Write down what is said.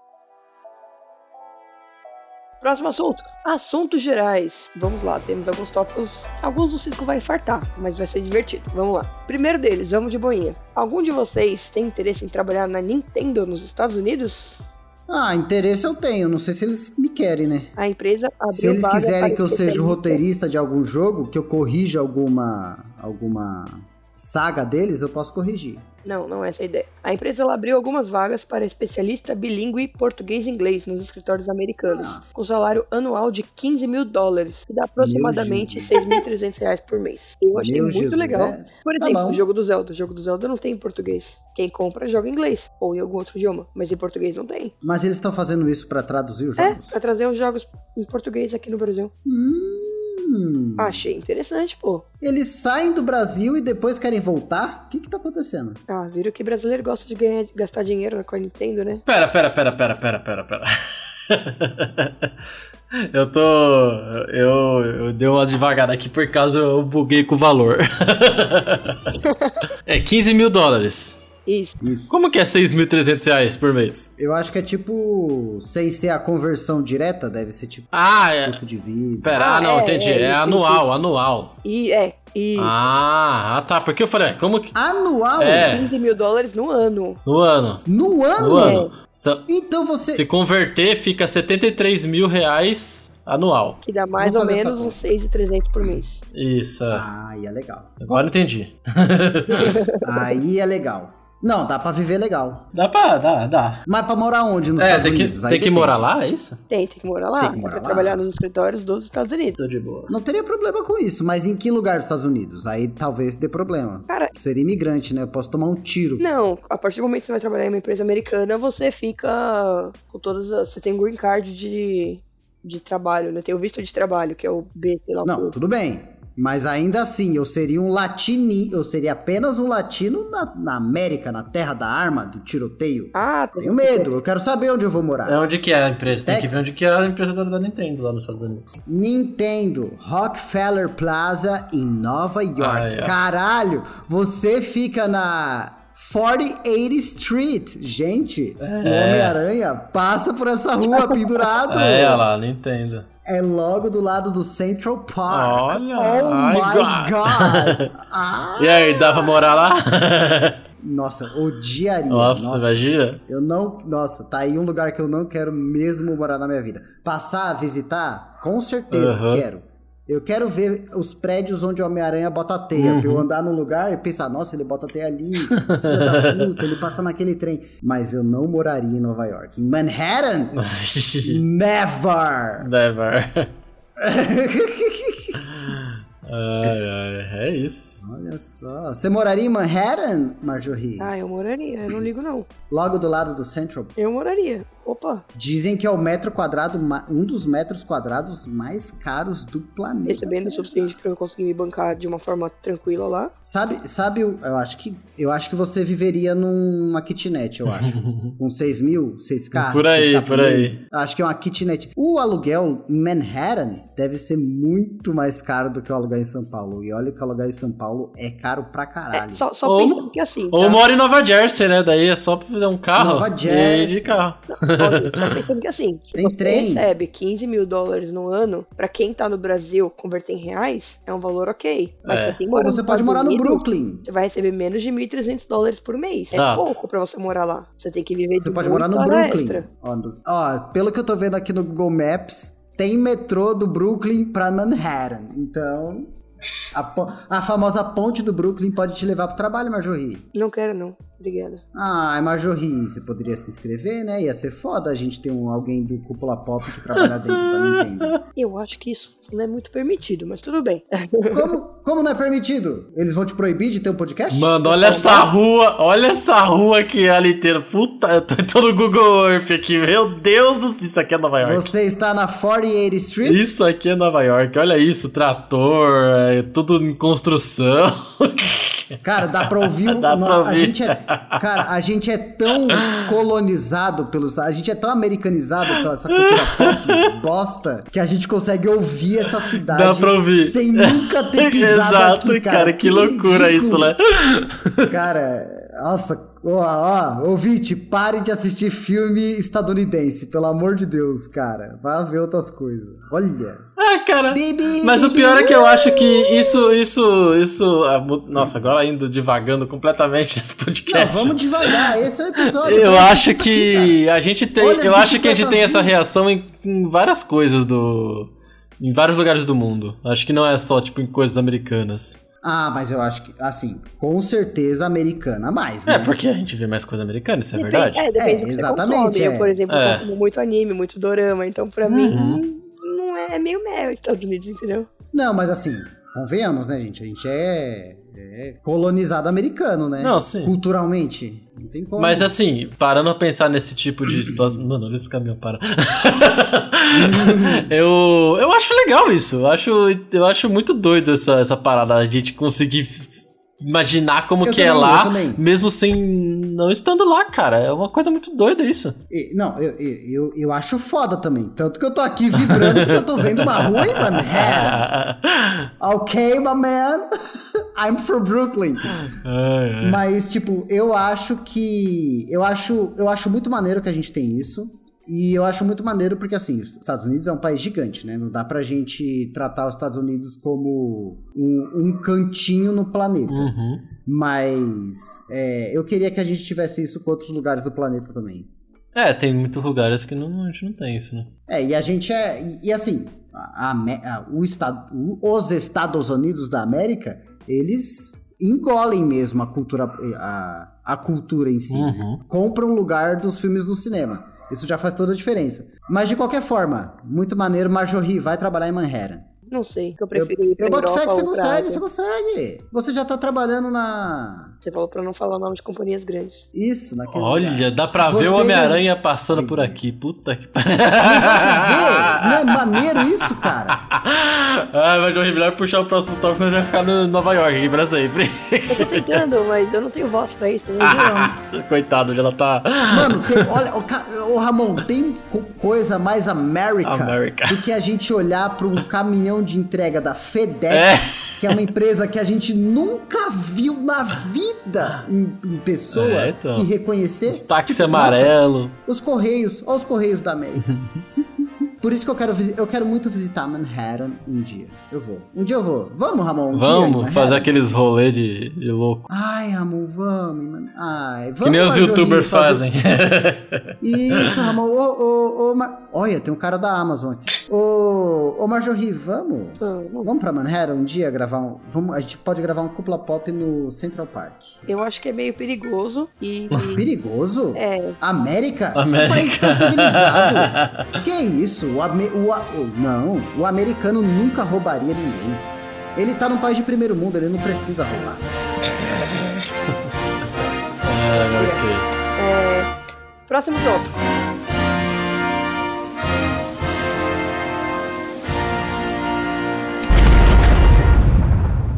Próximo assunto. Assuntos gerais. Vamos lá, temos alguns tópicos. Alguns o Cisco vai infartar, mas vai ser divertido. Vamos lá. Primeiro deles, vamos de boinha. Algum de vocês tem interesse em trabalhar na Nintendo nos Estados Unidos? Ah, interesse eu tenho, não sei se eles me querem, né? A empresa abriu Se eles vaga quiserem para que eu seja o especialista. roteirista de algum jogo, que eu corrija alguma alguma saga deles, eu posso corrigir. Não, não é essa a ideia. A empresa ela abriu algumas vagas para especialista bilíngue português e inglês nos escritórios Ah. americanos, com salário anual de 15 mil dólares, que dá aproximadamente Meu 6.300 reais por mês. Eu achei Meu muito Jesus, legal. é. Por Tá exemplo, bom. o jogo do Zelda. O jogo do Zelda não tem em português. Quem compra joga em inglês ou em algum outro idioma, mas em português não tem. Mas eles estão fazendo isso pra traduzir os É, jogos? pra trazer os jogos em português aqui no Brasil. Hum. Achei interessante, pô. Eles saem do Brasil e depois querem voltar? O que que tá acontecendo? Ah, viram que brasileiro gosta de ganhar, gastar dinheiro com a Nintendo, né? Pera, pera, pera, pera, pera, pera, pera. Eu tô. Eu, eu dei uma devagada aqui por causa eu buguei com o valor. É 15 mil dólares. Isso. Isso. Como que é 6.300 reais por mês? Eu acho que é tipo, sem ser a conversão direta, deve ser tipo Ah, é. custo de vida. Pera, ah, Ah, não, é, entendi. é É, isso, isso, anual, isso. anual. E é, isso. Ah, ah, tá. Porque eu falei, como que. Anual? É. 15 mil dólares no ano. No ano. No ano? No ano. Sa- Então você. Se converter, fica 73 mil reais anual. Que dá mais Vamos ou fazer menos essa uns 6,300 por mês. Isso. é. Ah, Aí é legal. Agora entendi. Aí é legal. Não, dá pra viver legal. Dá pra. Dá, dá. Mas pra morar onde? Nos É, Estados tem que, Unidos? Aí tem que depende. morar lá, é isso? Tem, tem que morar lá. Tem que morar pra lá. trabalhar nos escritórios dos Estados Unidos. Tô de boa. Não teria problema com isso, mas em que lugar dos Estados Unidos? Aí talvez dê problema. Cara, Ser imigrante, né? Eu posso tomar um tiro. não. A partir do momento que você vai trabalhar em uma empresa americana, você fica com todas as... Você tem um green card de, de trabalho, né? Tem o visto de trabalho, que é o B, sei lá. o Não, quê. tudo bem. Mas ainda assim, eu seria um latini, eu seria apenas um latino na, na América, na terra da arma, do tiroteio. Ah, tá. Tenho medo, eu quero saber onde eu vou É morar. onde que é a empresa? Tem que ver Ah. Texas. onde que é a empresa da da Nintendo lá nos Estados Unidos. Nintendo, Rockefeller Plaza em Nova York. Ah, é. Caralho, você fica na 4080 Street. Gente, É. o Homem-Aranha passa por essa rua pendurado. É, olha lá, Nintendo. É logo do lado do Central Park. Olha, oh ai, my God. god! Ah, E aí, dá pra morar lá? Nossa, odiaria. Nossa, imagina. Eu não. Nossa, tá aí um lugar que eu não quero mesmo morar na minha vida. Passar a visitar? Com certeza, Aham. quero. Eu quero ver os prédios onde o Homem-Aranha bota a teia. Pra eu andar no lugar e pensar, nossa, ele bota a teia ali. Filha da puta, ele passa naquele trem. Mas eu não moraria em Nova York. Em Manhattan? Never! Never. ai, ai, é isso. Olha só. Você moraria em Manhattan, Marjorie? Ah, eu moraria. Eu não ligo, não. Logo do lado do Central Eu moraria. Opa, Dizem que é o metro quadrado, ma- um dos metros quadrados mais caros do planeta. recebendo o suficiente pra eu conseguir me bancar de uma forma tranquila lá. Sabe, sabe, o- eu acho que eu acho que você viveria numa kitnet, eu acho. Com 6 mil, 6K. Por aí, 6K por aí. mês. Acho que é uma kitnet. O aluguel em Manhattan deve ser muito mais caro do que o aluguel em São Paulo. E olha que o aluguel em São Paulo é caro pra caralho. É, só só Ou- pensa que assim. Ou tá? mora em Nova Jersey, né? Daí é só pra fazer um carro. Nova e Jersey. de carro. Óbvio, só pensando que assim, se Tem você trem. recebe 15 mil dólares no ano, pra quem tá no Brasil converter em reais, é um valor ok. Mas É. pra quem Ou mora nos você pode Estados morar no Unidos, Brooklyn. Você vai receber menos de 1.300 dólares por mês. É Exato. pouco pra você morar lá. Você tem que viver de Você pode muito morar no hora Brooklyn. extra. Ó, no- ó, pelo que eu tô vendo aqui no Google Maps, tem metrô do Brooklyn pra Manhattan. Então, a, po- a famosa ponte do Brooklyn pode te levar pro trabalho, Marjorie. Não quero, não. Obrigada. Ah, Marjorie, você poderia se inscrever, né? Ia ser foda a gente ter um, alguém do Cúpula Pop que trabalha dentro tá da Nintendo. Eu acho que isso não é muito permitido, mas tudo bem. É Como, como não é permitido? Eles vão te proibir de ter um podcast? Mano, olha essa rua, olha essa rua que é a Nintendo. Puta, eu tô, tô no Google Earth aqui. Meu Deus do céu, isso aqui é Nova York. Você está na 48 Street? Isso aqui é Nova York, olha isso, trator, é tudo em construção. Cara, dá pra ouvir. o- Dá no- pra A ouvir. gente é, cara, a gente é tão colonizado pelos. A gente é tão americanizado pela essa cultura pop bosta que a gente consegue ouvir essa cidade Dá pra ouvir. sem nunca ter pisado Exato, aqui, cara. cara, que, loucura ridículo. isso, né? Cara, nossa, ó, ó, ouvinte, pare de assistir filme estadunidense, pelo amor de Deus, cara. Vá ver outras coisas. Olha. Ah, cara. Bibi, Mas o bibi, pior é que eu acho que isso, isso, isso. ah, mu- Nossa, agora indo divagando completamente esse Não, podcast. vamos devagar, esse é o episódio. Eu Tá acho aqui, cara. que a gente tem, Olha as eu acho que a gente tem bicicletas essa reação em, em várias coisas do, em vários lugares do mundo. Acho que não é só tipo em coisas americanas. Ah, mas eu acho que, assim, com certeza americana mais, né? É, porque a gente vê mais coisa americana, isso é Depende- verdade. É, depende do que você exatamente, consome. Eu, é. por exemplo, É. Uhum. consumo muito anime, muito dorama, então pra mim não é, é meio meh os Estados Unidos, entendeu? Não, mas assim, convenhamos, né, gente? A gente é, é colonizado americano, né? Não, sim. Culturalmente. Não tem como. Mas assim, parando a pensar nesse tipo de situação. Mano, olha esse caminhão para. eu, eu acho legal isso. Eu acho, eu acho muito doido essa, essa parada. A gente conseguir f- imaginar como Eu que é também, eu lá, também. mesmo sem. não estando lá, cara. É uma coisa muito doida isso. E- Não, eu, eu, eu, eu acho foda também. Tanto que eu tô aqui vibrando porque eu tô vendo uma rua em Manhattan. Ok, my man. I'm from Brooklyn. É, é. Mas, tipo, eu acho que. Eu acho, eu acho muito maneiro que a gente tem isso. E eu acho muito maneiro porque, assim, os Estados Unidos é um país gigante, né? Não dá pra gente tratar os Estados Unidos como um, um cantinho no planeta. Uhum. Mas é, eu queria que a gente tivesse isso com outros lugares do planeta também. É, tem muitos lugares que não, a gente não tem isso, né? É, e a gente é. E, e assim, a- a Amé- a- o estado, o- os Estados Unidos da América, eles engolem mesmo a cultura, a, a cultura em si. Uhum. Compram um lugar dos filmes no cinema. Isso já faz toda a diferença. Mas de qualquer forma, muito maneiro, Marjorie, vai trabalhar em Manhattan. Não sei, que eu Eu, prefiro ir pra eu boto Europa fé que você ou pra consegue, você Ásia. consegue. Você já tá trabalhando na. Você falou pra não falar nome de companhias grandes. Isso, naquele. Olha, lugar. dá pra Você ver o já- Homem-Aranha passando Ai, por aqui. Puta que Não dá pra pariu. ver? Não é maneiro isso, cara? Ah, mas o melhor puxar o próximo tópico, senão a gente vai ficar no Nova York aqui pra sempre. Eu tô tentando, mas eu não tenho voz pra isso, né? Ah. Coitado, onde ela tá. Mano, tem- olha, ô, ca- ô Ramon, tem co- coisa mais América America. do que a gente olhar para um caminhão de entrega da FedEx, É. que é uma empresa que a gente nunca viu na vida em, em pessoa É, então. e reconhecer. Os táxis Tipo, amarelo. nossa, os Correios, olha os Correios da América. Por isso que eu quero, visi- eu quero muito visitar Manhattan um dia. Eu vou. Um dia eu vou. Vamos, Ramon, um dia. em Vamos Manhattan? fazer aqueles rolê de, de louco. Ai, Ramon, vamos. mano. Ai, vamos que nem os Marjorie, youtubers fazer- fazem. Isso, Ramon. Ô, ô, ô, Mar- Olha, tem um cara da Amazon aqui. Ô, ô Marjorie, vamos? Então, Vamos pra Manhattan um dia gravar um. Vamos, a gente pode gravar um cúpula pop no Central Park. Eu acho que é meio perigoso e. Perigoso? É, América? América. Um país tão civilizado. que isso? O, ame... o, a- o- Não, o americano nunca roubaria ninguém. Ele tá num país de primeiro mundo, ele não precisa roubar. é, próximo tópico.